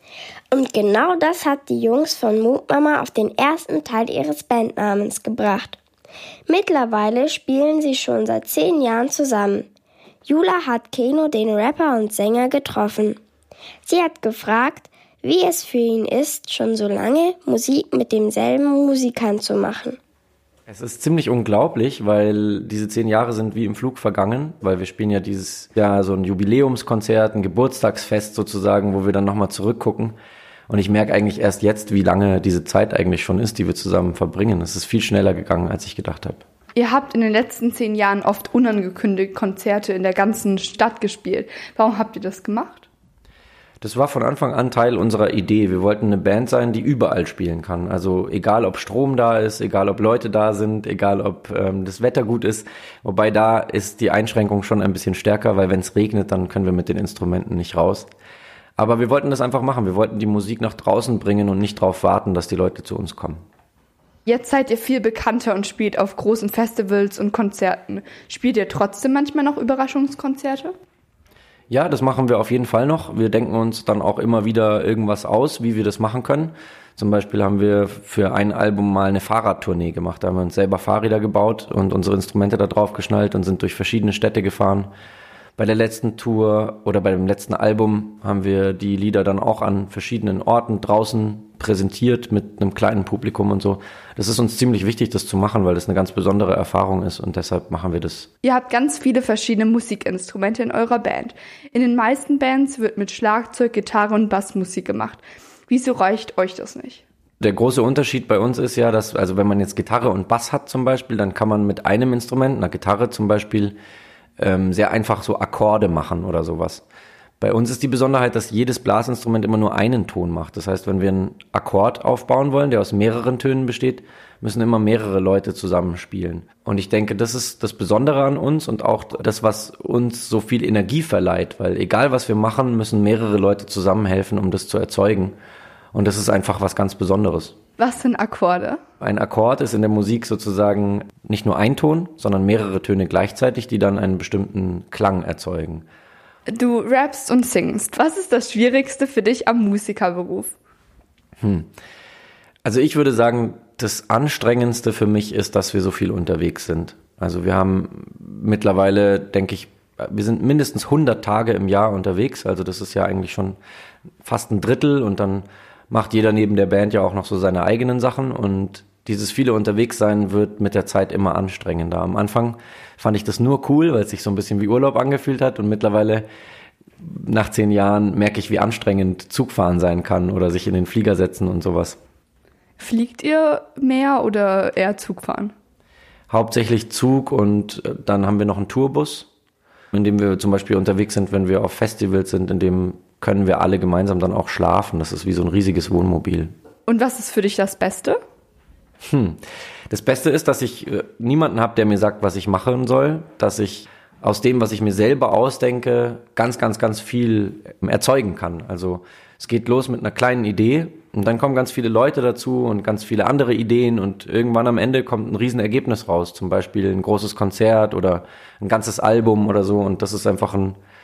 Und genau das hat die Jungs von Mutmama auf den ersten Teil ihres Bandnamens gebracht. Mittlerweile spielen sie schon seit zehn Jahren zusammen. Jula hat Keno, den Rapper und Sänger, getroffen. Sie hat gefragt, wie es für ihn ist, schon so lange Musik mit demselben Musikern zu machen. Es ist ziemlich unglaublich, weil diese zehn Jahre sind wie im Flug vergangen, weil wir spielen ja dieses Jahr so ein Jubiläumskonzert, ein Geburtstagsfest sozusagen, wo wir dann nochmal zurückgucken. Und ich merke eigentlich erst jetzt, wie lange diese Zeit eigentlich schon ist, die wir zusammen verbringen. Es ist viel schneller gegangen, als ich gedacht habe. Ihr habt in den letzten zehn Jahren oft unangekündigt Konzerte in der ganzen Stadt gespielt. Warum habt ihr das gemacht? Das war von Anfang an Teil unserer Idee. Wir wollten eine Band sein, die überall spielen kann. Also egal, ob Strom da ist, egal, ob Leute da sind, egal, ob ähm, das Wetter gut ist. Wobei da ist die Einschränkung schon ein bisschen stärker, weil wenn es regnet, dann können wir mit den Instrumenten nicht raus. Aber wir wollten das einfach machen. Wir wollten die Musik nach draußen bringen und nicht darauf warten, dass die Leute zu uns kommen. Jetzt seid ihr viel bekannter und spielt auf großen Festivals und Konzerten. Spielt ihr trotzdem manchmal noch Überraschungskonzerte? Ja, das machen wir auf jeden Fall noch. Wir denken uns dann auch immer wieder irgendwas aus, wie wir das machen können. Zum Beispiel haben wir für ein Album mal eine Fahrradtournee gemacht. Da haben wir uns selber Fahrräder gebaut und unsere Instrumente da drauf geschnallt und sind durch verschiedene Städte gefahren. Bei der letzten Tour oder bei dem letzten Album haben wir die Lieder dann auch an verschiedenen Orten draußen präsentiert mit einem kleinen Publikum und so. Das ist uns ziemlich wichtig, das zu machen, weil das eine ganz besondere Erfahrung ist und deshalb machen wir das. Ihr habt ganz viele verschiedene Musikinstrumente in eurer Band. In den meisten Bands wird mit Schlagzeug, Gitarre und Bassmusik gemacht. Wieso reicht euch das nicht? Der große Unterschied bei uns ist ja, dass, also wenn man jetzt Gitarre und Bass hat zum Beispiel, dann kann man mit einem Instrument, einer Gitarre zum Beispiel, ähm, sehr einfach so Akkorde machen oder sowas. Bei uns ist die Besonderheit, dass jedes Blasinstrument immer nur einen Ton macht. Das heißt, wenn wir einen Akkord aufbauen wollen, der aus mehreren Tönen besteht, müssen immer mehrere Leute zusammenspielen. Und ich denke, das ist das Besondere an uns und auch das, was uns so viel Energie verleiht, weil egal was wir machen, müssen mehrere Leute zusammenhelfen, um das zu erzeugen. Und das ist einfach was ganz Besonderes. Was sind Akkorde? Ein Akkord ist in der Musik sozusagen nicht nur ein Ton, sondern mehrere Töne gleichzeitig, die dann einen bestimmten Klang erzeugen. Du rappst und singst. Was ist das Schwierigste für dich am Musikerberuf? Hm. Also ich würde sagen, das Anstrengendste für mich ist, dass wir so viel unterwegs sind. Also wir haben mittlerweile, denke ich, wir sind mindestens 100 Tage im Jahr unterwegs. Also das ist ja eigentlich schon fast ein Drittel und dann macht jeder neben der Band ja auch noch so seine eigenen Sachen und dieses viele Unterwegssein wird mit der Zeit immer anstrengender. Am Anfang fand ich das nur cool, weil es sich so ein bisschen wie Urlaub angefühlt hat und mittlerweile nach zehn Jahren merke ich, wie anstrengend Zugfahren sein kann oder sich in den Flieger setzen und sowas. Fliegt ihr mehr oder eher Zugfahren? Hauptsächlich Zug und äh, dann haben wir noch einen Tourbus, in dem wir zum Beispiel unterwegs sind, wenn wir auf Festivals sind, in dem können wir alle gemeinsam dann auch schlafen. Das ist wie so ein riesiges Wohnmobil. Und was ist für dich das Beste? Hm. Das Beste ist, dass ich äh, niemanden habe, der mir sagt, was ich machen soll, dass ich aus dem, was ich mir selber ausdenke, ganz, ganz, ganz viel ähm, erzeugen kann. Also es geht los mit einer kleinen Idee und dann kommen ganz viele Leute dazu und ganz viele andere Ideen und irgendwann am Ende kommt ein Riesenergebnis raus. Zum Beispiel ein großes Konzert oder ein ganzes Album oder so und das ist einfach ein